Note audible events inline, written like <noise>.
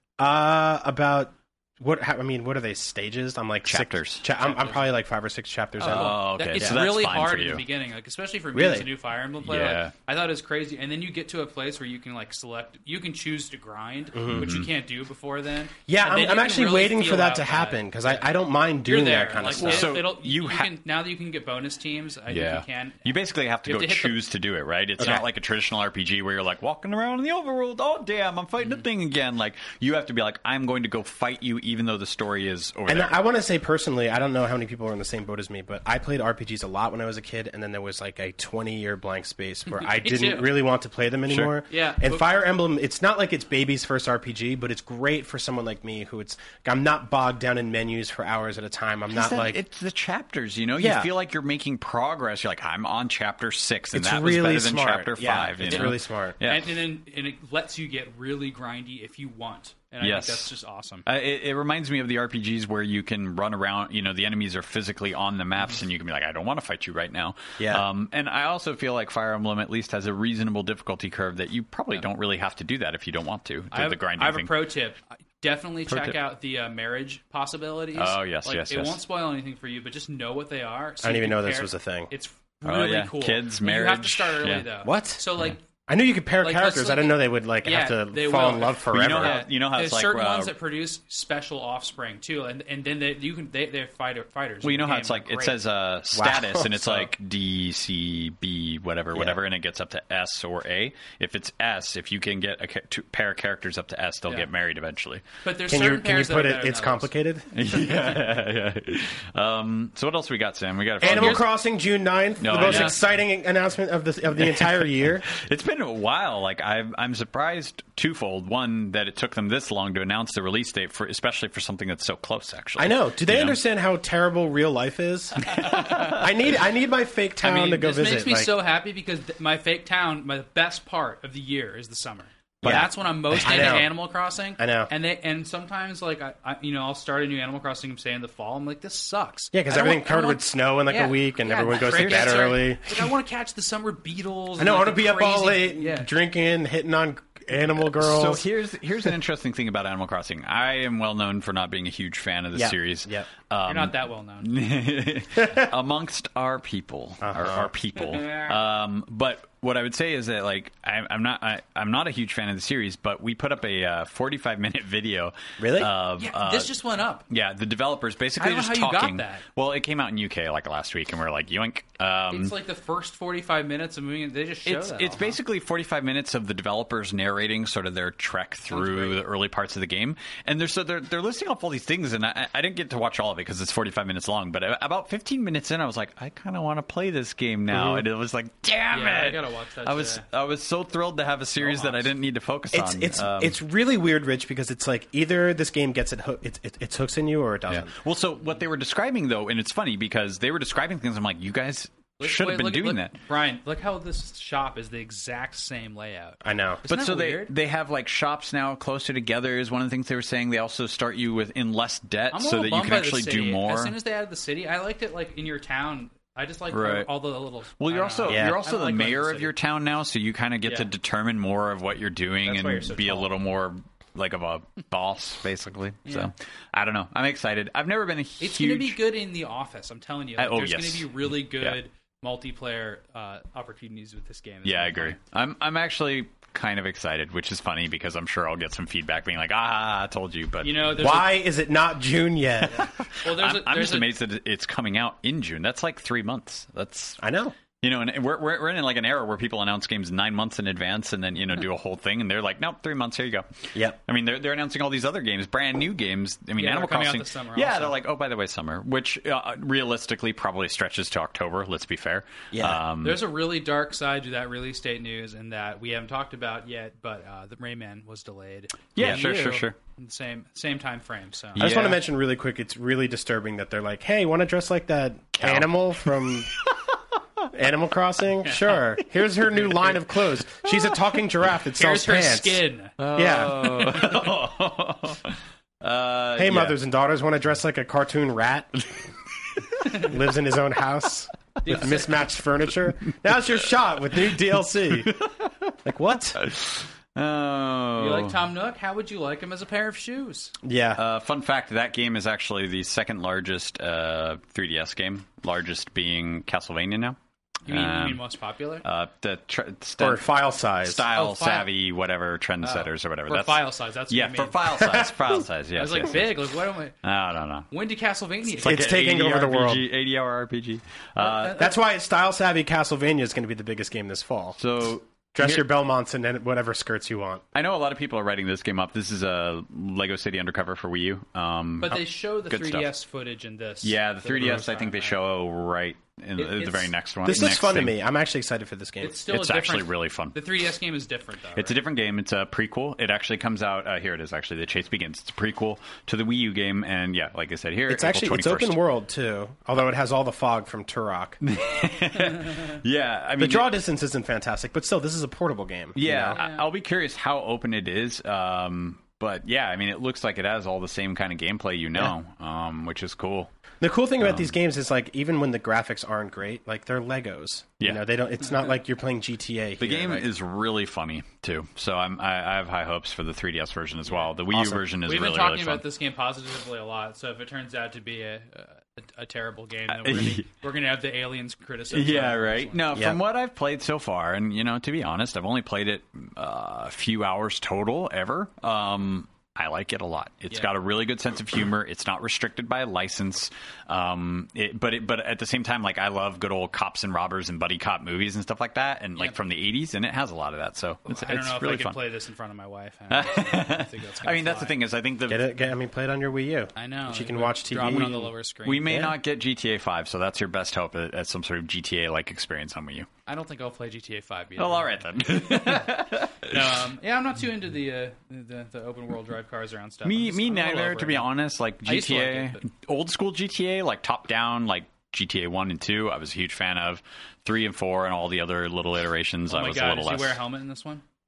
Uh, about what? How, I mean, what are they stages? I'm like Chapters. Six, cha- I'm, I'm probably like five or six chapters Oh, out. Oh, that- okay. it's So that's really fine hard for in you. the beginning, like especially for me Really? as a new Fire Emblem player. Yeah. Like, I thought it was crazy, and then you get to a place where you can like select, you can choose to grind, which you can't do before then. Mm-hmm. Yeah, And then I'm, you I'm can actually really waiting feel for that out to happen because I, I don't mind doing You're there. that kind like, of stuff. It, So it'll, you you, ha- can now that you can get bonus teams. I Yeah. think you can. You basically have to You have go to hit the- choose to do it, right? It's Okay. not like a traditional RPG where you're like walking around in the overworld. Oh, damn, I'm Mm. fighting a thing again. Like you have to be like, I'm going to go fight you, even though the story is over And there. I want to say personally, I don't know how many people are in the same boat as me, but I played RPGs a lot when I was a kid, and then there was like a 20 year blank <laughs> space where I Me didn't too. really want to play them anymore. Yeah. And But- Fire Emblem, it's not like it's baby's first RPG, but it's great for someone like me who it's, I'm not bogged down in menus for hours at a time. I'm not It's that- like, it's the chapters, you know. Yeah. You feel like you're making progress. You're like, I'm on chapter six, and It's that really was better than smart. chapter Yeah, five. you it's know? really smart. Yeah. And, and then and it lets you get really grindy if you want, and I Yes. think that's just awesome. Uh, it, it reminds me of the RPGs where you can run around. You know, the enemies are physically on the maps, and you can be like, "I don't want to fight you right now." Yeah. Um, and I also feel like Fire Emblem at least has a reasonable difficulty curve that you probably don't really have to do that if you don't want to. The, I have, the grinding I have a thing. pro tip. Definitely check tip. out the uh, marriage possibilities. Oh, yes, Like, yes, It yes. won't spoil anything for you, but just know what they are. so I didn't you even can know this pair- was a thing. It's Oh, really yeah. cool. Kids, You have to marriage, start early yeah. though. What? So like. I knew you could pair Like, that's characters. I like- didn't know they would like Yeah, have they to fall will. in love Well, forever. you know how- how there's it's like, certain uh, ones that produce special offspring too, and and then they, you can they, they're fighter, fighters. Well, you in the know how game. it's like it Great. says uh, status, and it's <laughs> So- like D, C, B, whatever, whatever, and it gets up to S or A. If it's S, if you can get a ca- two pair of characters up to S, they'll Yeah. get <laughs> married eventually. <laughs> but there's Can certain you can you pairs that put are it? better It's than others. complicated. yeah, yeah. Um, so what else we got, Sam? We got a fun Animal one. Crossing June 9th, No, the most yeah. exciting announcement of the <laughs> of the entire year. It's been a while. Like I've, I'm surprised twofold. One that it took them this long to announce the release date for, especially for something that's so close. Actually, I know. Do they You understand how terrible real <laughs> life is? I need I need my fake I town mean, to go this visit. makes me like, so happy because th- my fake town, my best part of the year is the summer. But Yeah. that's when I'm most I into know. Animal Crossing. I know. and they and sometimes like I, I you know I'll start a new Animal Crossing say in the fall. I'm like this sucks. Yeah, 'cause I don't everything want- I covered don't with want- snow in, like, a week and everyone goes to crickets bed are- early. Like, I want to catch the summer beetles. I know. I and, want to like, be the up all crazy- late, Yeah. drinking, hitting on animal girls. So here's <laughs> here's an interesting thing about Animal Crossing. I am well known for not being a huge fan of the Yeah, series. yeah. Um, <laughs> You're not that well known. <laughs> amongst our people, our, Uh-huh. our people. Um, but what I would say is that like I, I'm not I, I'm not a huge fan of the series, but we put up a uh, 45 minute video. Really? Of, Yeah, uh, this just went up. yeah, the developers basically I don't know just how you got talking. that. Well, it came out in UK like last week, and we are like, yoink. Um, It's like the first 45 minutes of moving. They just show it's that. Uh-huh. it's all, huh? basically 45 minutes of the developers narrating sort of their trek through the early parts of the game and they're so they're, they're listing off all these things and I, I didn't get to watch all of it because it's 45 minutes long but a- about 15 minutes in i was like i kind of want to play this game now and it was like damn Yeah, I it gotta watch that i was today. i was so thrilled to have a series that i didn't need to focus it's on it's Um, it's really weird, Rich, because it's like either this game gets it, hoo- it, it it's hooks in you or it doesn't. well so what they were describing though and it's funny because they were describing things i'm like you guys Look- should wait, have been look- doing look- that Brian, look how this shop is the exact same layout. I know. Isn't but that so weird? they they have like shops now closer together is one of the things they were saying. They also start you with in less debt I'm a so little that you bummed can by actually the do city. more. As soon as they added the city, I liked it like in your town. I just like Right. all the little. well, I you're don't also know. Yeah. you're I also don't the like my mayor of city. your town now, so you kind of get to Yeah. determine more of what you're doing That's why you're and so be a tall. little more like of <laughs> a boss, basically. So I don't know. I'm excited. I've never been a huge. It's going to be good in the office. I'm telling you. Like, I- oh, there's yes. going to be really good multiplayer uh, opportunities with this game. It's Yeah, I gonna be agree. fun. I'm I'm actually kind of excited, which is funny because I'm sure I'll get some feedback being like, ah, I told you, but You know, there's Why is it not June <laughs> yet? A, well, there's I'm, a, I'm there's just a- amazed that it's coming out in June. That's like three months. That's I know. You know, and we're, we're, we're in like an era where people announce games nine months in advance and then, you know, do a whole thing and they're like, nope, three months, here you go. Yep. I mean, they're, they're announcing all these other games, brand new games. I mean, Yeah, Animal they're coming out Crossing. this summer yeah, also. they're like, oh, by the way, summer, which uh, realistically probably stretches to October, let's be fair. Yeah. <laughs> Um, There's a really dark side to that release date news, and that we haven't talked about yet. But uh, the Rayman was delayed. Yeah, By sure, you sure, sure. in the Same same time frame. So I just want Yeah. to mention really quick. It's really disturbing that they're like, "Hey, want to dress like that animal from Animal Crossing? Sure. Here's her new line of clothes. She's a talking giraffe that sells here's her pants. skin. Yeah. uh, Hey, Oh, yeah. mothers and daughters, want to dress like a cartoon <laughs> rat? Lives in his own house with mismatched furniture. Now's your shot with new <laughs> DLC. Like what? Oh. You like Tom Nook? How would you like him as a pair of shoes? Yeah. Uh, fun fact: That game is actually the second largest uh, 3DS game, largest being Castlevania now. You mean, you Um, mean most popular? Uh, the tr- or st- file size. style Oh, file- Oh. savvy, whatever trendsetters or whatever. for That's file size. That's what yeah you for mean. <laughs> file size. File size. Yes. I was like yes, yes. big. Like what am I? I don't know. When did Castlevania? like- It's an taking 80 over the RPG, world. 80 hour RPG. Uh, That's why Style Savvy Castlevania is going to be the biggest game this fall. so Dress Here- your Belmonts in any- whatever skirts you want. I know a lot of people are writing this game up. This is a Lego City Undercover for Wii U. Um, but they show the good stuff. 3DS footage in this. yeah, the 3DS. I first think they time, show right in It- the, the it's- very next one. This looks next fun thing. to me. I'm actually excited for this game. right? It's still It's a actually different- really fun. The 3DS game is different though. It's right? a different game. It's a prequel. It actually comes out uh, here. It is actually the Chase Begins. It's a prequel to the Wii U game, and yeah, like I said, here It's April actually it's 21st. open world too, although it has all the fog from Turok. <laughs> Yeah, I mean, The draw distance isn't fantastic, but still, this is a portable game. you Yeah, know? I- I'll be curious how open it is. Um, but yeah, I mean, it looks like it has all the same kind of gameplay you know, um, which is cool. The cool thing about Um, these games is like even when the graphics aren't great, like they're Legos. Yeah. You know, they don't. It's not like you're playing GTA. The game is really funny too, so I'm I, I have high hopes for the 3DS version as well. The Wii U version is We've really been talking really fun. about this game positively a lot. So if it turns out to be a, a, a terrible game. That we're, <laughs> gonna, we're gonna have the aliens criticize. Uh, Yeah, us. right. No, Yeah. from what I've played so far, and you know, to be honest, I've only played it uh, a few hours total ever. Um, I like it a lot. It's Yeah. got a really good sense of humor. It's not restricted by a license, um, it, but it, but at the same time, like I love good old cops and robbers and buddy cop movies and stuff like that, and like Yeah. from the '80s, and it has a lot of that. So it's, I don't it's know if really I could fun. play this in front of my wife. <laughs> I, don't know. I think that's I mean, that's gonna fly. the thing is, I think the Get it? Get, I mean, play it on your Wii U. I know. She can We're watch TV. Dropping on the lower screen. we may not get GTA 5, so that's your best hope at, at some sort of GTA like experience on Wii U. I don't think I'll play GTA Five. Either. Well, all right then. <laughs> Um, yeah, I'm not too into the, uh, the the open world drive cars around stuff. I'm Me, just- me I'm a little neither. over To be it. honest, like I used to like GTA, it, but- old school GTA, like top down, like GTA one and two. I was a huge fan of three and four, and all the other little iterations. Oh I my was god! a little does less. he wear a helmet in this one?